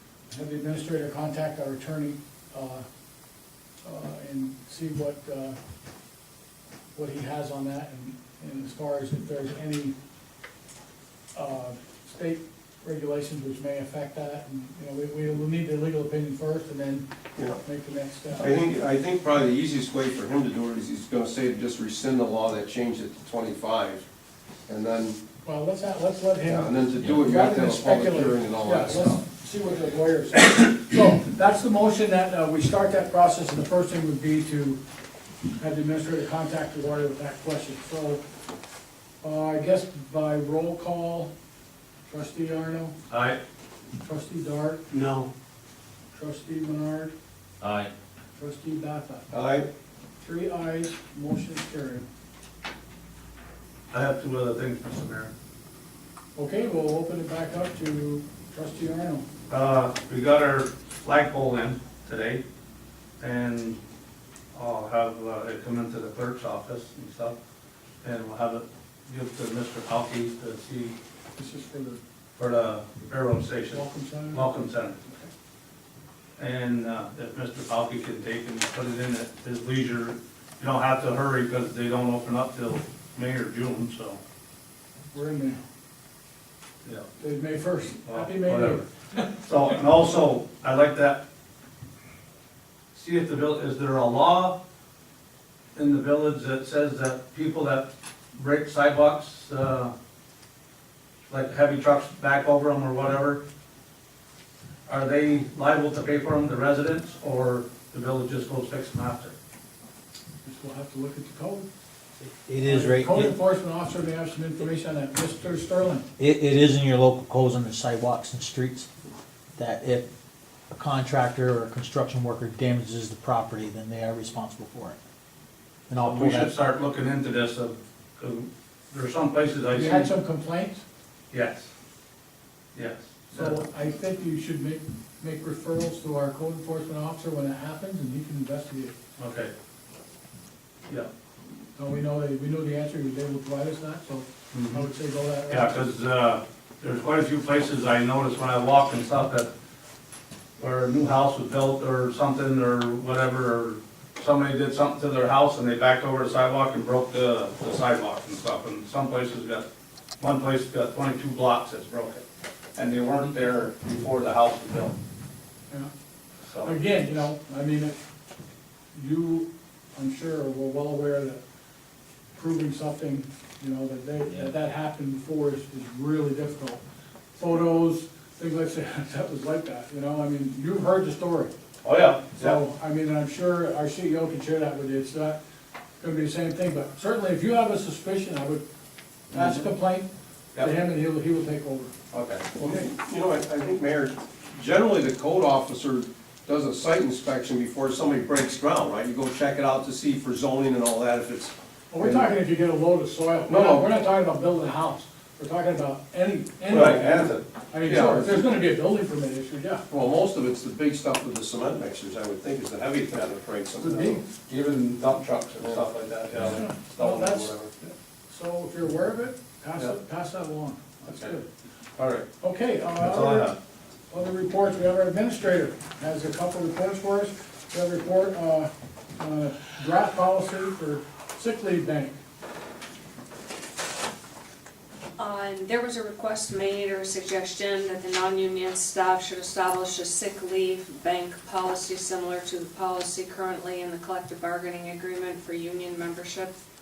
have the administrator contact our attorney, uh, uh, and see what, uh, what he has on that, and, and as far as if there's any, uh, state regulations which may affect that, and, you know, we, we will need the legal opinion first, and then Yeah. make the next step. I think, I think probably the easiest way for him to do it is he's gonna say to just rescind the law that changed it to twenty-five. And then, Well, let's, not- let's let him. and then to do it, you have to have a public hearing and all that Yeah, let's stuff. See what the lawyer says. So, that's the motion that, uh, we start that process, and the first thing would be to have the administrator contact the lawyer with that question. So, uh, I guess by roll call, trustee Arno, Aye. trustee Dart, No. trustee Menard, Aye. trustee Batha. Aye, Three ayes, motion is carried. I have two other things, Mr. Mayor. Okay, we'll open it back up to trustee Arno. Uh, we got our flagpole in today, and I'll have uh, it come into the clerk's office and stuff, and we'll have it give to Mr. Palkey to see This is for the for the railroad station, welcome center. Welcome Center. And uh, if Mr. Palkey can take and put it in at his leisure, you don't have to hurry, because they don't open up till May or June, so, We're in there. yeah. It's May first. Well, Happy May Day. Oh, whatever. So, and also, I like that, see if the vill, is there a law in the village that says that people that break sidewalks, uh, like heavy trucks back over them or whatever, are they liable to pay for them, the residents, or the village just goes fix them after? Just we'll have to look at the code. It is right, Code it, enforcement officer may have some information on that. Mr. Sterling, it is in your local codes under sidewalks and streets, that if a contractor or a construction worker damages the property, then they are responsible for it. And I'll pull Uh, We should that, start looking into this, uh, 'cause there are some places I you had see, some complaints, yes, yes. so I think you should make, make referrals to our code enforcement officer when it happens and he can investigate. Okay. Yeah. Now, we know, that- we know the answer, they will provide us that, so I would say go that Mm-hmm. Yeah, route. because, uh, there's quite a few places I noticed when I walk and stuff that, where a new house was built or something or whatever, or somebody did something to their house and they backed over the sidewalk and broke the the sidewalk and stuff, and some places got, one place got twenty-two blocks that's broken, and they weren't there before the house was built, Yeah. so. Again, you know, I mean, it- you, I'm sure, were well aware that proving something, you know, that they, Yeah. that that happened before is, is really difficult. Photos, things like that, that was like that, you know, I mean, you've heard the story. Oh, yeah, yeah, So, I mean, and I'm sure our CEO can share that with you, it's not gonna be the same thing, but certainly if you have a suspicion, I would, that's a complaint to Yep. him and he'll, he will take over. okay. Okay. you know, I, I think, Mayor, generally the code officer does a site inspection before somebody breaks ground, right? You go check it out to see for zoning and all that, if it's, Well, we're talking if you get a load of soil, No, no. we're not talking about building a house, we're talking about any, any. Right, and the- I mean, yeah. sure, if there's gonna be a building permit issue, yeah. well, most of it's the big stuff with the cement mixers, I would think, is the heavy kind that breaks something. out. Even dump trucks and stuff like that, yeah. Yeah. Stuff Well, or that's- whatever. So if you're aware of it, pass Yeah. it, pass that along, that's Okay. good. All right, Okay, uh, that's all I other, have. other reports, we have our administrator, has a couple reports for us. We have a report, uh, on a draft policy for sick leave bank. Uh, There was a request made or a suggestion that the non-union staff should establish a sick leave bank policy similar to the policy currently in the collective bargaining agreement for union membership.